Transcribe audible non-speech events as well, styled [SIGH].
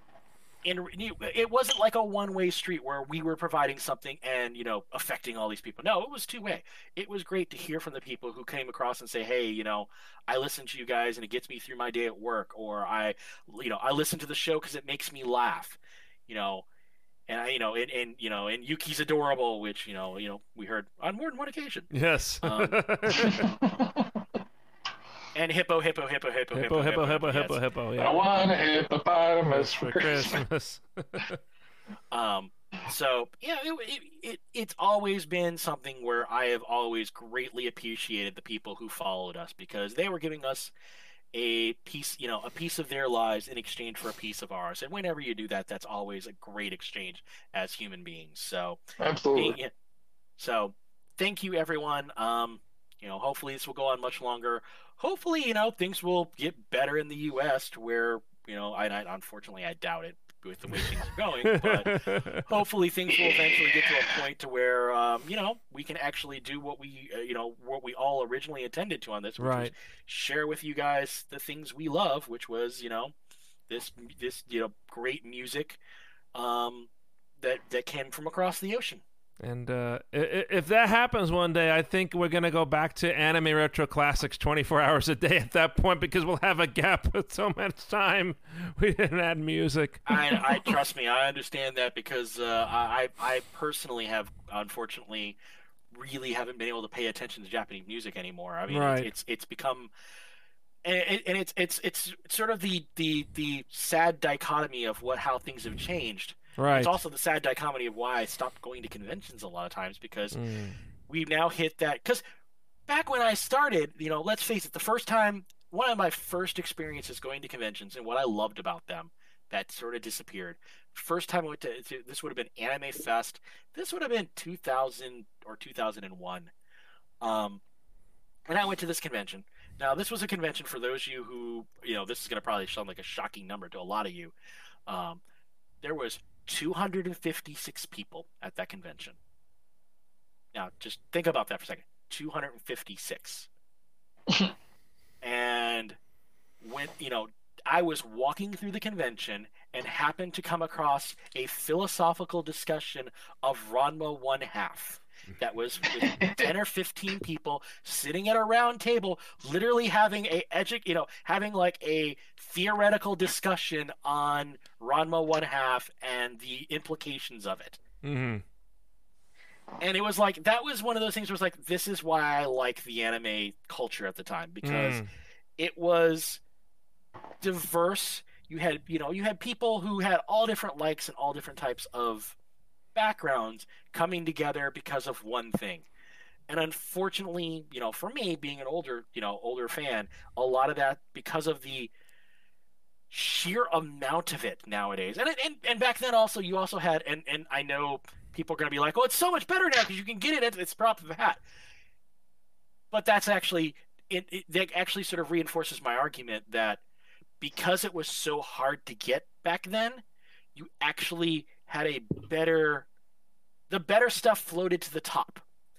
and it wasn't like a one-way street where we were providing something and you know affecting all these people no it was two-way it was great to hear from the people who came across and say hey you know i listen to you guys and it gets me through my day at work or i you know i listen to the show because it makes me laugh you know and I, you know, and, and you know, and Yuki's adorable, which you know, you know, we heard on more than one occasion. Yes. Um, [LAUGHS] [LAUGHS] And hippo, hippo, hippo, hippo, hippo, hippo, hippo, yes. hippo, hippo. I Yeah. want a hippopotamus For for Christmas. Christmas. [LAUGHS] Um, so yeah, it, it, it it's always been something where I have always greatly appreciated the people who followed us because they were giving us a piece, you know, a piece of their lives in exchange for a piece of ours. And whenever you do that, that's always a great exchange as human beings. So Absolutely. being- so thank you everyone. Um, you know, hopefully this will go on much longer. Hopefully, you know, things will get better in the U.S. to where you know, I, I unfortunately I doubt it with the way things are going, but [LAUGHS] hopefully things will eventually get to a point to where um, you know we can actually do what we uh, you know what we all originally intended to on this, which was right. share with you guys the things we love, which was you know this this you know great music um, that that came from across the ocean. And uh, if that happens one day, I think we're gonna go back to anime retro classics 24 hours a day at that point because we'll have a gap [LAUGHS] with so much time [LAUGHS] we didn't add music. I, I [LAUGHS] trust me, I understand that because uh, I I personally have unfortunately really haven't been able to pay attention to Japanese music anymore. I mean, Right. it's it's become and, and it's it's it's sort of the the the sad dichotomy of what how things have changed. Right. It's also the sad dichotomy of why I stopped going to conventions a lot of times because Mm. we've now hit that because back when I started, you know, let's face it, the first time, one of my first experiences going to conventions and what I loved about them that sort of disappeared. First time I went to, to this would have been Anime Fest. This would have been 2000 or 2001. Um, and I went to this convention. Now, this was a convention for those of you who, you know, this is going to probably sound like a shocking number to a lot of you. Um, there was 256 people at that convention. Now, just think about that for a second. 256. [LAUGHS] and when, you know, I was walking through the convention and happened to come across a philosophical discussion of Ranma one half. That was with [LAUGHS] 10 or 15 people sitting at a round table, literally having a edu- you know, having like a theoretical discussion on Ranma one half and the implications of it mm-hmm. and it was like that was one of those things where it's like this is why I like the anime culture at the time because Mm. it was diverse. You had you know you had people who had all different likes and all different types of backgrounds coming together because of one thing. And unfortunately, you know, for me being an older, you know, older fan, a lot of that because of the sheer amount of it nowadays. And and, and back then also you also had and and I know people are going to be like, "Oh, it's so much better now because you can get it at its drop of hat." But that's actually it, it that actually sort of reinforces my argument that because it was so hard to get back then, you actually had a better the better stuff floated to the top.